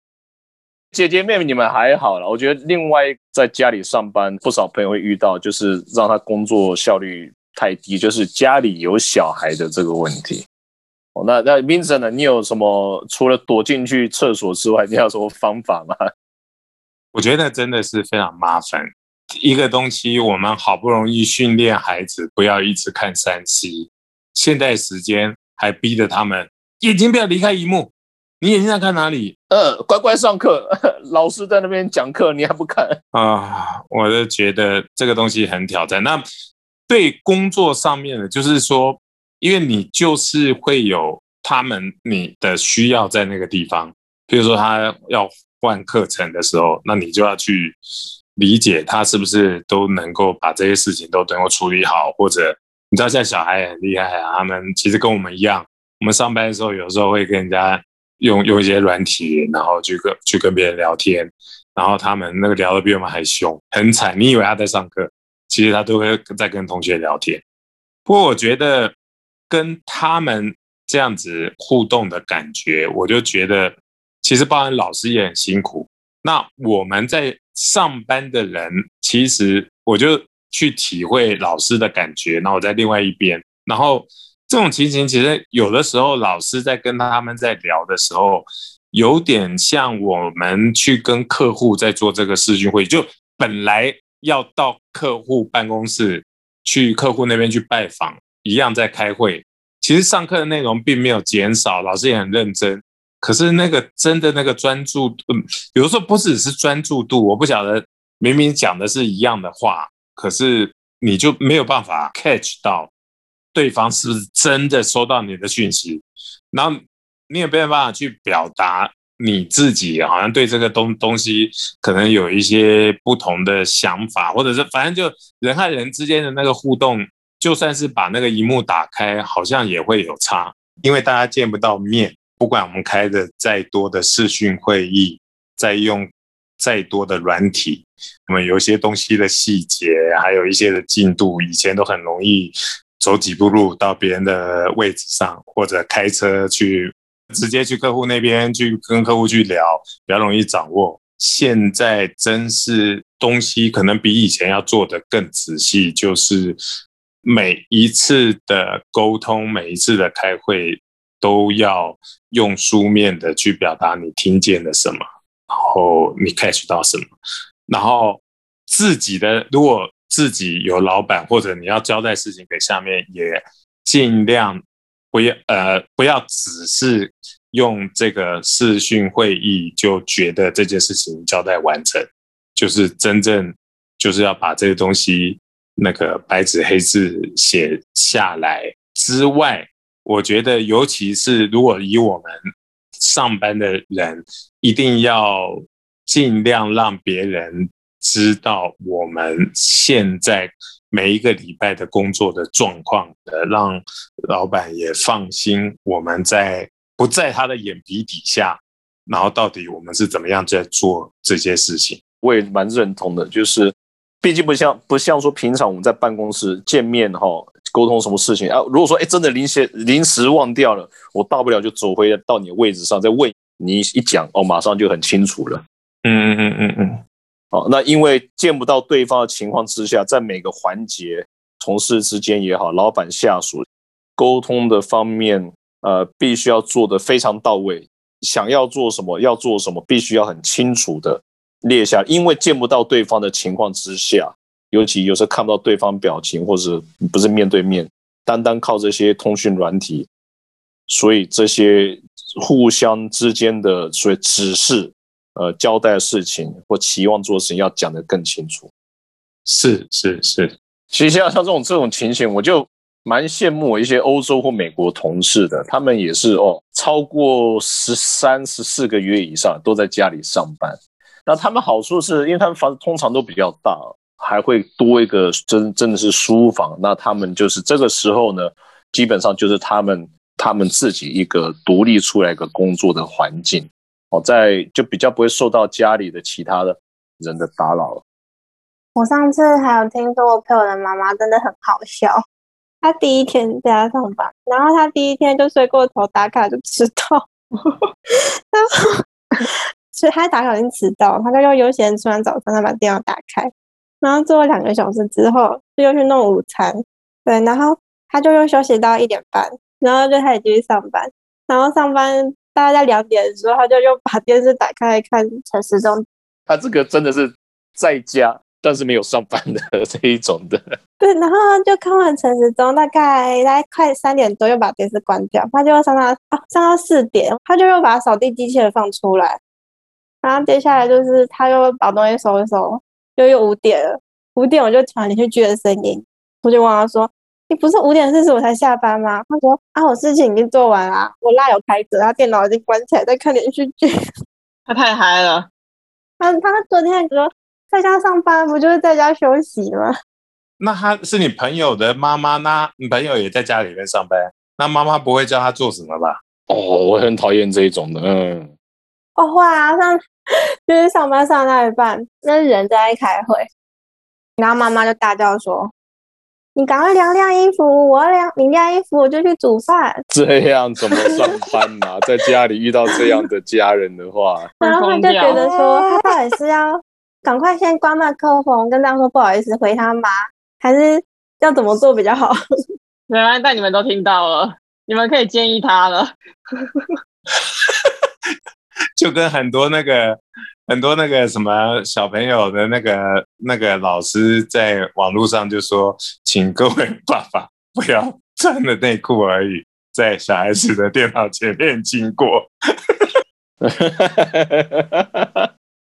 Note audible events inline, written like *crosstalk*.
姐姐妹妹你们还好了，我觉得另外在家里上班，不少朋友会遇到，就是让他工作效率。太低，就是家里有小孩的这个问题。哦，那那 Vincent 呢？你有什么除了躲进去厕所之外，你有什么方法吗？我觉得真的是非常麻烦。一个东西，我们好不容易训练孩子不要一直看三 C，现在时间还逼着他们眼睛不要离开荧幕。你眼睛在看哪里？呃，乖乖上课，*laughs* 老师在那边讲课，你还不看啊？我就觉得这个东西很挑战。那对工作上面的，就是说，因为你就是会有他们你的需要在那个地方，比如说他要换课程的时候，那你就要去理解他是不是都能够把这些事情都能够处理好，或者你知道现在小孩也很厉害啊，他们其实跟我们一样，我们上班的时候有时候会跟人家用用一些软体，然后去跟去跟别人聊天，然后他们那个聊的比我们还凶，很惨，你以为他在上课？其实他都会在跟同学聊天，不过我觉得跟他们这样子互动的感觉，我就觉得其实包含老师也很辛苦。那我们在上班的人，其实我就去体会老师的感觉。然后我在另外一边，然后这种情形其实有的时候老师在跟他们在聊的时候，有点像我们去跟客户在做这个视讯会，就本来。要到客户办公室去，客户那边去拜访，一样在开会。其实上课的内容并没有减少，老师也很认真。可是那个真的那个专注，嗯，有时候不只是专注度，我不晓得明明讲的是一样的话，可是你就没有办法 catch 到对方是不是真的收到你的讯息。然后你也没有办法去表达你自己，好像对这个东东西可能有一些不同的想法，或者是反正就人和人之间的那个互动，就算是把那个荧幕打开，好像也会有差，因为大家见不到面。不管我们开的再多的视讯会议，再用再多的软体，我们有些东西的细节，还有一些的进度，以前都很容易走几步路到别人的位置上，或者开车去直接去客户那边去跟客户去聊，比较容易掌握。现在真是东西可能比以前要做的更仔细，就是每一次的沟通，每一次的开会。都要用书面的去表达你听见了什么，然后你 catch 到什么，然后自己的如果自己有老板或者你要交代事情给下面，也尽量不要呃不要只是用这个视讯会议就觉得这件事情交代完成，就是真正就是要把这些东西那个白纸黑字写下来之外。我觉得，尤其是如果以我们上班的人，一定要尽量让别人知道我们现在每一个礼拜的工作的状况，的让老板也放心。我们在不在他的眼皮底下，然后到底我们是怎么样在做这些事情，我也蛮认同的。就是，毕竟不像不像说平常我们在办公室见面哈。沟通什么事情啊？如果说哎，真的临时临时忘掉了，我大不了就走回到你的位置上再问你一讲哦，马上就很清楚了。嗯嗯嗯嗯嗯。好，那因为见不到对方的情况之下，在每个环节，同事之间也好，老板下属沟通的方面，呃，必须要做的非常到位。想要做什么，要做什么，必须要很清楚的列下。因为见不到对方的情况之下。尤其有时候看不到对方表情，或者不是面对面，单单靠这些通讯软体，所以这些互相之间的所以指示、呃交代的事情或期望做的事情要讲得更清楚。是是是，其实像像这种这种情形，我就蛮羡慕一些欧洲或美国同事的，他们也是哦，超过十三十四个月以上都在家里上班。那他们好处是因为他们房子通常都比较大。还会多一个真真的是书房，那他们就是这个时候呢，基本上就是他们他们自己一个独立出来一个工作的环境哦，在就比较不会受到家里的其他的人的打扰。我上次还有听说我朋友的妈妈真的很好笑，她第一天在家上班，然后她第一天就睡过头打卡就迟到，*laughs* 然后 *laughs* 所以她打卡已经迟到，她就又悠闲吃完早餐，她把电脑打开。然后做了两个小时之后，就又去弄午餐，对，然后他就又休息到一点半，然后就开始继续上班。然后上班大概在两点的时候，他就又把电视打开来看陈时中。他这个真的是在家，但是没有上班的 *laughs* 这一种的。*laughs* 对，然后就看完陈时中，大概大概快三点多又把电视关掉，他就又上到啊上到四点，他就又把扫地机器人放出来，然后接下来就是他又把东西收一收。就又五点了，五点我就传连续剧的声音，我就问他说：“你不是五点四十我才下班吗？”他说：“啊，我事情已经做完啦，我蜡有开着，他电脑已经关起来，在看连续剧。*laughs* ”他太嗨了。他他昨天说在家上班，不就是在家休息吗？*laughs* 那他是你朋友的妈妈，那你朋友也在家里面上班，那妈妈不会叫他做什么吧？哦，我很讨厌这一种的，嗯。哦，会啊，上。*laughs* 就是上班上到一半，那人在开会，然后妈妈就大叫说：“你赶快晾晾衣服，我要晾，你晾衣服我就去煮饭。”这样怎么上班呢？在家里遇到这样的家人的话，*laughs* 然后他就觉得说，他到底是要 *laughs* 赶快先关麦克风，跟他说不好意思回他妈，还是要怎么做比较好？没关系，但你们都听到了，你们可以建议他了。就跟很多那个很多那个什么小朋友的那个那个老师在网络上就说，请各位爸爸不要穿着内裤而已，在小孩子的电脑前面经过。*laughs*